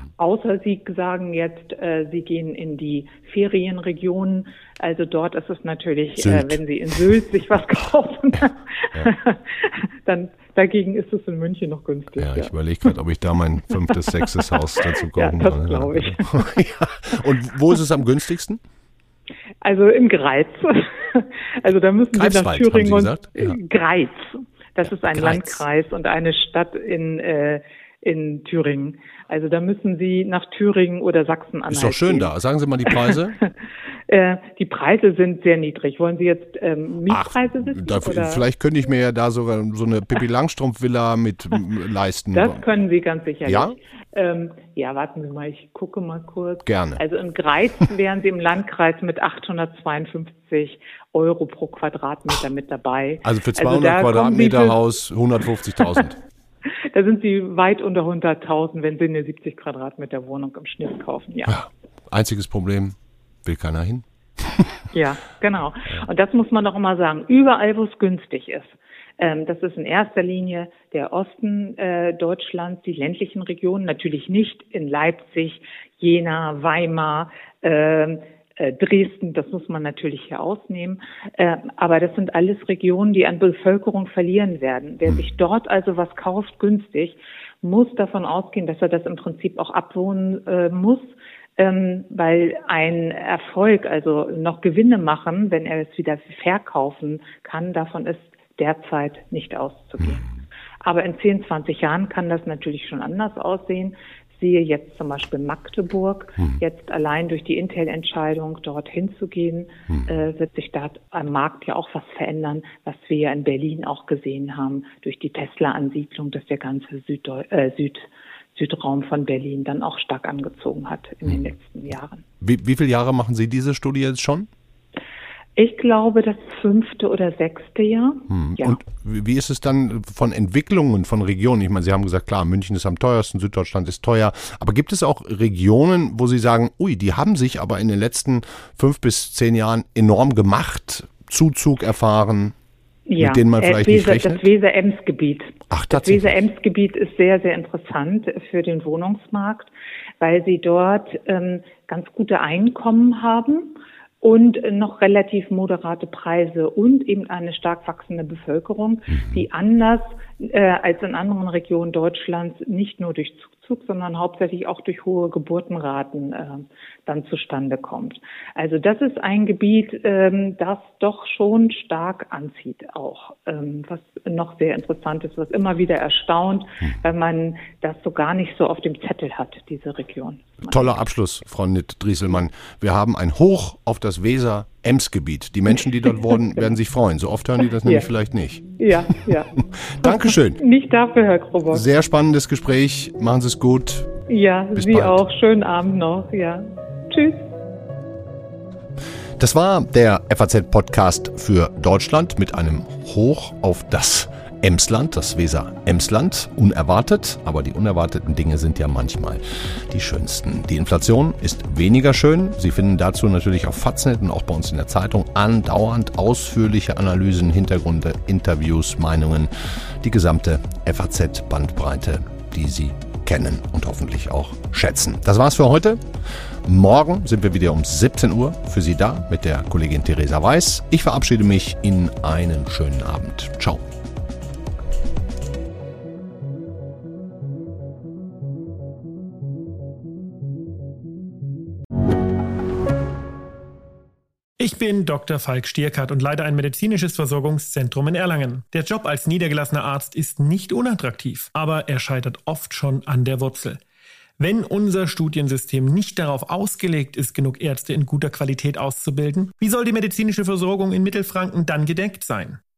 Außer Sie sagen jetzt, äh, Sie gehen in die Ferienregionen. Also dort ist es natürlich, äh, wenn Sie in Sylt sich was kaufen, ja. dann dagegen ist es in München noch günstiger. Ja, ich überlege gerade, ob ich da mein fünftes, sechstes Haus dazu kaufen ja, das glaube ich. ja. Und wo ist es am günstigsten? Also im Greiz. Also da müssen Sie nach Thüringen und ja. Greiz. Das ist ein Greiz. Landkreis und eine Stadt in äh, in Thüringen. Also da müssen Sie nach Thüringen oder Sachsen-Anhalt. Ist doch schön gehen. da. Sagen Sie mal die Preise. äh, die Preise sind sehr niedrig. Wollen Sie jetzt ähm, Mietpreise Ach, wissen? Da, vielleicht könnte ich mir ja da sogar so eine Pippi Langstrumpf-Villa mit leisten. Das können Sie ganz sicherlich. Ja? Ähm, ja, warten Sie mal, ich gucke mal kurz. Gerne. Also in Greiz wären Sie im Landkreis mit 852 Euro pro Quadratmeter mit dabei. Also für 200 also Quadratmeter Haus 150.000. da sind sie weit unter 100.000, wenn sie eine 70 Quadratmeter Wohnung im Schnitt kaufen. Ja. ja einziges Problem, will keiner hin. ja, genau. Und das muss man doch immer sagen. Überall, wo es günstig ist. Ähm, das ist in erster Linie der Osten äh, Deutschlands, die ländlichen Regionen, natürlich nicht in Leipzig, Jena, Weimar, äh, äh, Dresden, das muss man natürlich hier ausnehmen. Äh, aber das sind alles Regionen, die an Bevölkerung verlieren werden. Wer sich dort also was kauft, günstig, muss davon ausgehen, dass er das im Prinzip auch abwohnen äh, muss. Ähm, weil ein Erfolg, also noch Gewinne machen, wenn er es wieder verkaufen kann, davon ist derzeit nicht auszugehen. Aber in 10, 20 Jahren kann das natürlich schon anders aussehen sehe jetzt zum Beispiel Magdeburg, hm. jetzt allein durch die Intel-Entscheidung dorthin zu gehen, hm. äh, wird sich da am Markt ja auch was verändern, was wir ja in Berlin auch gesehen haben, durch die Tesla-Ansiedlung, dass der ganze Süddeu äh, Süd Südraum von Berlin dann auch stark angezogen hat in hm. den letzten Jahren. Wie, wie viele Jahre machen Sie diese Studie jetzt schon? Ich glaube, das fünfte oder sechste Jahr. Hm. Ja. Und wie ist es dann von Entwicklungen von Regionen? Ich meine, Sie haben gesagt, klar, München ist am teuersten, Süddeutschland ist teuer. Aber gibt es auch Regionen, wo Sie sagen, ui, die haben sich aber in den letzten fünf bis zehn Jahren enorm gemacht, Zuzug erfahren, ja. mit denen man äh, vielleicht Weser, nicht rechnet? Das Weser-Ems-Gebiet. Ach, tatsächlich. Das Weser-Ems-Gebiet ist sehr, sehr interessant für den Wohnungsmarkt, weil Sie dort ähm, ganz gute Einkommen haben und noch relativ moderate Preise und eben eine stark wachsende Bevölkerung, mhm. die anders äh, als in anderen Regionen Deutschlands nicht nur durch Zuzug, sondern hauptsächlich auch durch hohe Geburtenraten äh, dann zustande kommt. Also das ist ein Gebiet, ähm, das doch schon stark anzieht auch, ähm, was noch sehr interessant ist, was immer wieder erstaunt, hm. weil man das so gar nicht so auf dem Zettel hat, diese Region. Toller Abschluss, Frau Nitt-Drieselmann. Wir haben ein Hoch auf das Weser-Ems-Gebiet. Die Menschen, die dort wohnen, werden sich freuen. So oft hören die das nämlich ja. vielleicht nicht. Ja, ja. Dankeschön. Nicht dafür, Herr Krobock. Sehr spannendes Gespräch. Machen Sie es gut. Ja, Bis Sie bald. auch. Schönen Abend noch. Ja. Tschüss. Das war der FAZ-Podcast für Deutschland mit einem Hoch auf das Emsland, das Weser-Emsland. Unerwartet, aber die unerwarteten Dinge sind ja manchmal die schönsten. Die Inflation ist weniger schön. Sie finden dazu natürlich auf Faznet und auch bei uns in der Zeitung andauernd ausführliche Analysen, Hintergründe, Interviews, Meinungen, die gesamte FAZ-Bandbreite, die Sie kennen und hoffentlich auch schätzen. Das war's für heute. Morgen sind wir wieder um 17 Uhr für Sie da mit der Kollegin Theresa Weiß. Ich verabschiede mich in einen schönen Abend. Ciao. Ich bin Dr. Falk Stierkart und leite ein medizinisches Versorgungszentrum in Erlangen. Der Job als niedergelassener Arzt ist nicht unattraktiv, aber er scheitert oft schon an der Wurzel. Wenn unser Studiensystem nicht darauf ausgelegt ist, genug Ärzte in guter Qualität auszubilden, wie soll die medizinische Versorgung in Mittelfranken dann gedeckt sein?